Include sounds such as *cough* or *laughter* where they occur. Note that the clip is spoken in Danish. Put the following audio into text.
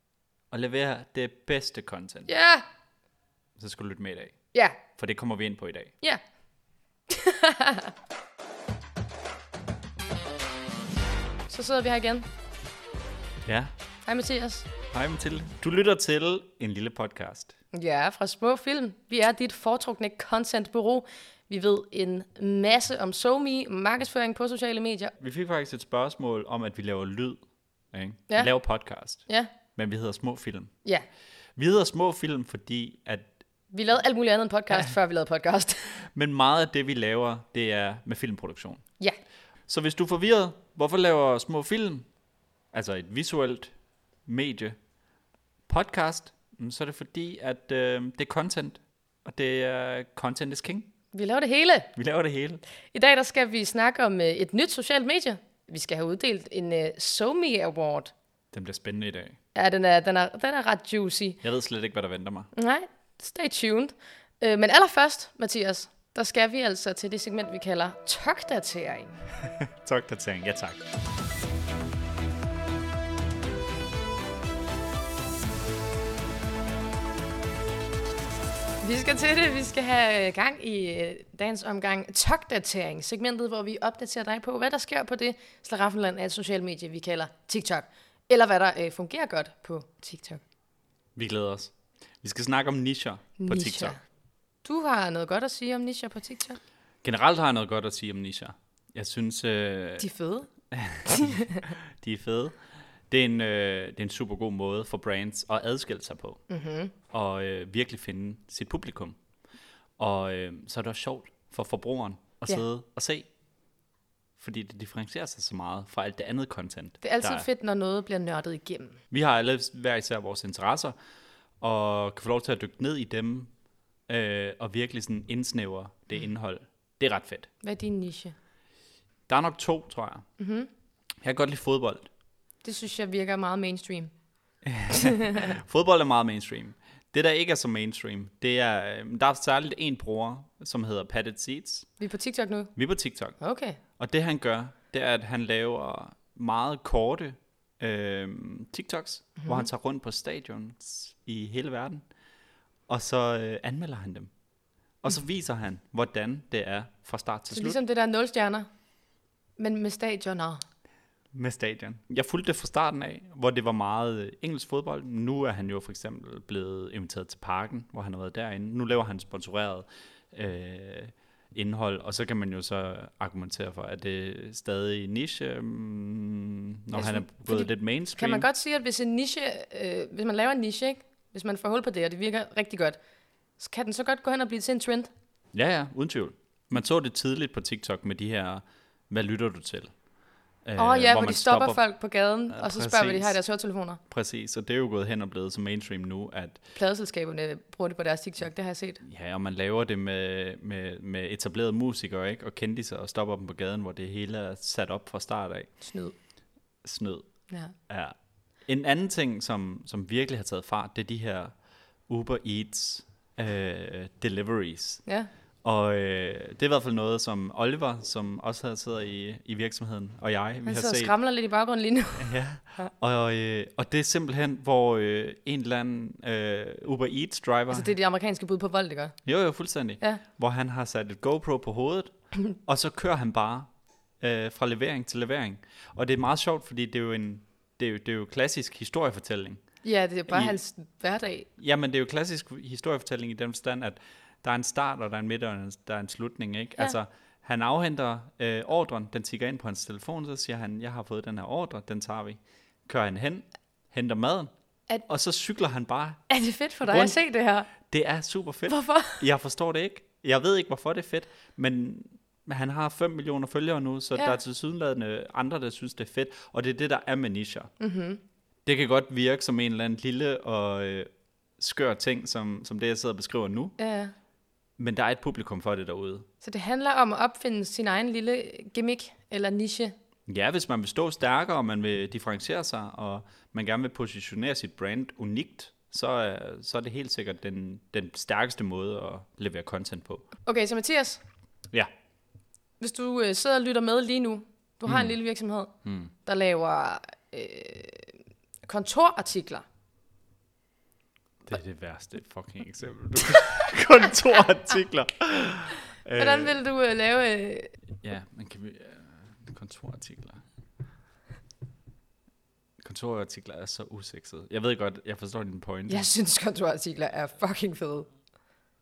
og levere det bedste content, Ja, så skal du lytte med i dag. ja, For det kommer vi ind på i dag. ja. *laughs* Så sidder vi her igen. Ja. Hej Mathias. Hej Mathilde. Du lytter til en lille podcast. Ja, fra små film. Vi er dit foretrukne contentbureau. Vi ved en masse om SoMe, markedsføring på sociale medier. Vi fik faktisk et spørgsmål om, at vi laver lyd. Ikke? Ja. Vi laver podcast, Ja, men vi hedder Små Film. ja. Vi hedder Små Film, fordi at Vi lavede alt muligt andet end podcast, ja. før vi lavede podcast. men meget af det, vi laver, det er med filmproduktion. *laughs* ja, Så hvis du er forvirret, hvorfor laver små film, altså et visuelt medie, podcast, mm, så er det fordi, at øh, det er content, og det er content is king. vi laver det hele. Vi laver det hele. I dag der skal vi snakke om øh, et nyt socialt medie. Vi skal have uddelt en øh, SoMe Award. Den bliver spændende i dag. Ja, den er, den er, den er ret juicy. Jeg ved slet ikke, hvad der venter mig. Nej, stay tuned. Øh, men allerførst, Mathias, der skal vi altså til det segment, vi kalder togdatering. Tak, der tænker. Ja, tak. Vi skal til det. Vi skal have øh, gang i øh, dagens omgang togdatering. Segmentet, hvor vi opdaterer dig på, hvad der sker på det slaraffenland af et socialt medie, vi kalder TikTok. Eller hvad der øh, fungerer godt på TikTok. Vi glæder os. Vi skal snakke om nischer på Nischer. TikTok. Du har noget godt at sige om nischer på TikTok. Generelt har jeg noget godt at sige om nischer. Jeg synes, øh, De er fede. De er fede. Det er, en, øh, det er en super god måde for brands at adskille sig på. Mhm. Mm-hmm. Og øh, virkelig finde sit publikum. Og øh, så er det også sjovt for forbrugeren at Ja. ja. sidde og se. Fordi det differencierer sig så meget fra alt det andet content. Det er altid der fedt, når noget bliver nørdet igennem. Vi har alle hver især vores interesser. Og kan få lov til at dykke ned i dem. Øh, og virkelig sådan indsnævre det Mhm. mm. indhold. Det er ret fedt. Hvad er din niche? Der er nok to, tror jeg. Mm-hmm. Mhm. Jeg kan godt lide fodbold. Det synes jeg virker meget mainstream. Fodbold er meget mainstream. Det, der ikke er så mainstream, det er, øhm, der er særligt en bruger, som hedder Padded Seats. Vi er på TikTok nu. Vi er på TikTok. Okay. Og det, han gør, det er, at han laver meget korte øhm, TikToks, mm-hmm. hvor han tager rundt på stadions i hele verden. Og så øh, anmelder han dem. Og så viser han, hvordan det er fra start til Så slut ligesom det der nulstjerner, men med stadioner. med stadion. Jeg fulgte det fra starten af, hvor det var meget øh, engelsk fodbold. Nu er han jo for eksempel blevet inviteret til parken, hvor han har været derinde. Nu laver han sponsoreret øh, indhold, og så kan man jo så argumentere for, at det stadig niche, mm, når Altså, han er fordi- blevet lidt mainstream. Kan man godt sige, at hvis, en niche, øh, hvis man laver en niche, ikke? hvis man får hul på det, og det virker rigtig godt, så kan den så godt gå hen og blive til en trend. Ja, ja, uden tvivl. Man så det tidligt på TikTok med de her, hvad lytter du til? Åh Åh øh, ja, hvor, de stopper, folk på gaden, ja, Ja, og så spørger, hvad de præcis. har i deres høretelefoner. Præcis, og det er jo gået hen og blevet så mainstream nu, at Pladeselskaberne bruger det på deres TikTok, det har jeg set. Ja, og man laver det med, med, med etablerede musikere, ikke? Og kendte og stopper dem på gaden, hvor det hele er sat op fra start af. Snyd. Snød. Ja. Ja. En anden ting, som, som virkelig har taget fart, det er de her Uber Eats øh, deliveries. ja. Og øh, det er i hvert fald noget, som Oliver, som også har sidder i, i virksomheden, og jeg, vi Han har sidder og set. skramler lidt i baggrunden lige nu. Ja. Og, øh, og det er simpelthen, hvor øh, en eller anden øh, Uber Eats driver... altså, det er det amerikanske bud på vold, det gør. Jo, jo, fuldstændig. Ja. Hvor han har sat et GoPro på *clears throat* hovedet, og så kører han bare øh, fra levering til levering. Og det er meget sjovt, fordi det er jo en det er jo, det er jo klassisk historiefortælling. Ja, det er bare I- hans hverdag. Jamen, det er jo klassisk historiefortælling i den forstand, at der er en start, og der er en midt, og en- der er en slutning. Ikke? Ja. Altså, han afhenter øh, ordren, den tigger ind på hans telefon, så siger han, jeg har fået den her ordre, den tager vi. Kører han hen, henter maden, At- og så cykler han bare. Er det fedt for dig Rundt- at se det her? Det er super fedt. Hvorfor? Jeg forstår det ikke. Jeg ved ikke, hvorfor det er fedt, men han har 5 millioner følgere nu, så Ja. ja. der er tilsyneladende andre, der synes, det er fedt, og det er det, der er med nischer. Mm-hmm. Det kan godt virke som en eller anden lille og øh, skør ting, som, som det, jeg sidder og beskriver nu, Ja. men der er et publikum for det derude. Så det handler om at opfinde sin egen lille gimmick eller niche. Ja, hvis man vil stå stærkere, og man vil differentiere sig, og man gerne vil positionere sit brand unikt, så, er- så er det helt sikkert den, den stærkeste måde at levere content på. Okay, så Mathias, Ja, hvis du øh, sidder og lytter med lige nu, du har mm. en lille virksomhed, Mm. der laver øh, kontorartikler. Det er det værste fucking eksempel. Du kan- *laughs* kontorartikler. Hvordan vil du øh, lave... Øh, Ja, men kan vi... Øh, kontorartikler. Kontorartikler er så usekset. Jeg ved godt, jeg forstår din pointe. jeg synes, kontorartikler er fucking fede.